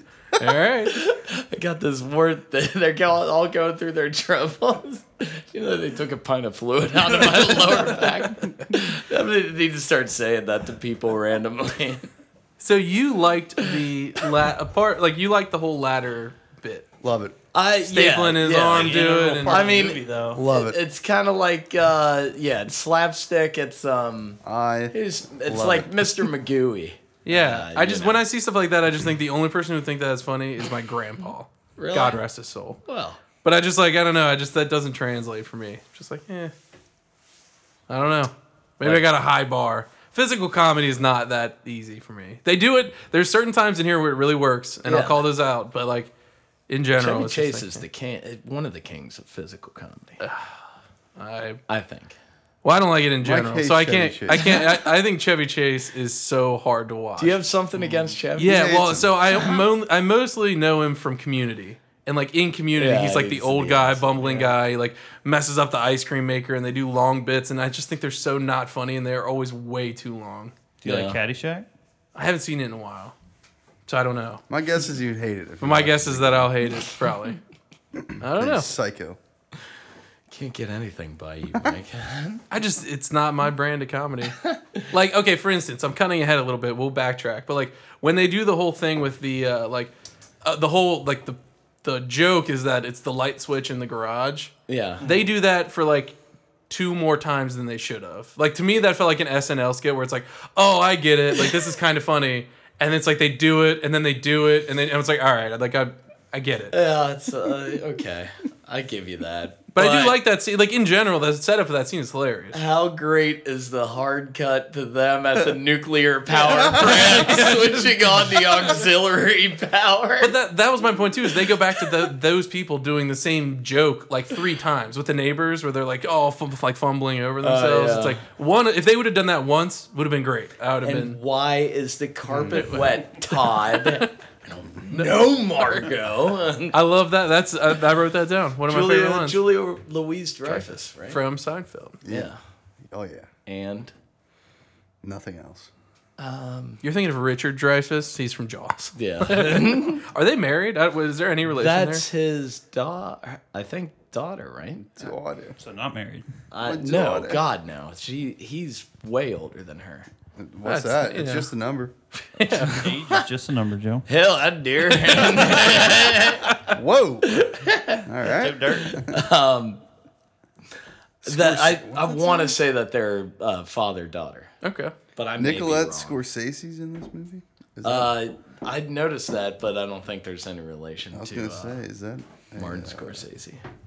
All right. I got this word. They're all going through their troubles. You know, they took a pint of fluid out of my lower back. I mean, they need to start saying that to people randomly. So you liked the la- apart like you liked the whole ladder bit. Love it. I Stapling his arm Like, to it. integral And, part of I the mean- movie, though. Love it. It's kind of like uh, yeah, it's slapstick. It's um, I it's, it's Love like it. Mr. Magooey. yeah, Uh, I you just know. when I see stuff like that, I just think the only person who would think that's funny is my grandpa. Really? God rest his soul. Well, But I just like I don't know. I just that doesn't translate for me. Just like eh, I don't know. Maybe I Right. got a high bar. Physical comedy is not that easy for me. They do it. There's certain times in here where it really works, and I'll Yeah. call those out. But like in general, Chevy it's Chase just is like, Uh, the king, eh, one of the kings of physical comedy. I I think. well, I don't like it in general, hates so I Chevy can't. Chase. I can't. I, I think Chevy Chase is so hard to watch. Do you have something against Chevy? mm, Yeah, hates well, him. so I mo- I mostly know him from Community, and like in Community, Yeah, he's like the he's- old he guy, is, bumbling guy. He like messes up the ice cream maker, and they do long bits, and I just think they're so not funny, and they're always way too long. Do you Yeah. like Caddyshack? I haven't seen it in a while, so I don't know. my guess is you'd hate it. If But my guess is that I'll hate it probably. I don't know. Psycho. Can't get anything by you, Mike. I just it's not my brand of comedy. like okay, for instance, I'm cutting ahead a little bit. We'll backtrack, but like when they do the whole thing with the uh, like uh, the whole like the the joke is that it's the light switch in the garage. yeah. They do that for like two more times than they should have. Like to me, that felt like an SNL skit where it's like, oh, I get it. Like this is kind of funny, and it's like they do it, and then they do it, and then and it's like, all right, like I I get it. Yeah, it's uh, okay. I give you that. But I do like that scene. Like in general, the setup for that scene is hilarious. How great is the hard cut to them at the nuclear power plant switching on the auxiliary power? But that that was my point too. Is they go back to tho- those people doing the same joke like three times with the neighbors, where they're like, oh, f- like fumbling over themselves. Oh, yeah. It's like one. If they would have done that once, would have been great. I would have and been. why is the carpet Mm. wet, Todd? I don't know, Margot. I love that. That's I, I wrote that down. One of my favorite Julia, lines Julia Louise Dreyfus, right? from Seinfeld. yeah. Oh yeah. And Nothing else. You're thinking of Richard Dreyfuss. He's from Jaws. yeah, Are they married? I, was there any relation that's his daughter. I think daughter, right? Daughter. So not married. Uh, My no, daughter. God, no. She, he's way older than her. What's That's- that? you It's know. just a number. Age is just a number, Joe. Hell, I dear. Whoa. All right. Dirt. that I, I want to say that they're uh, father daughter, there? Okay. but I may be Nicolette wrong. Scorsese's in this movie. Is that, Uh, I noticed that, but I don't think there's any relation I was to gonna uh, say, is that a, Martin uh, Scorsese.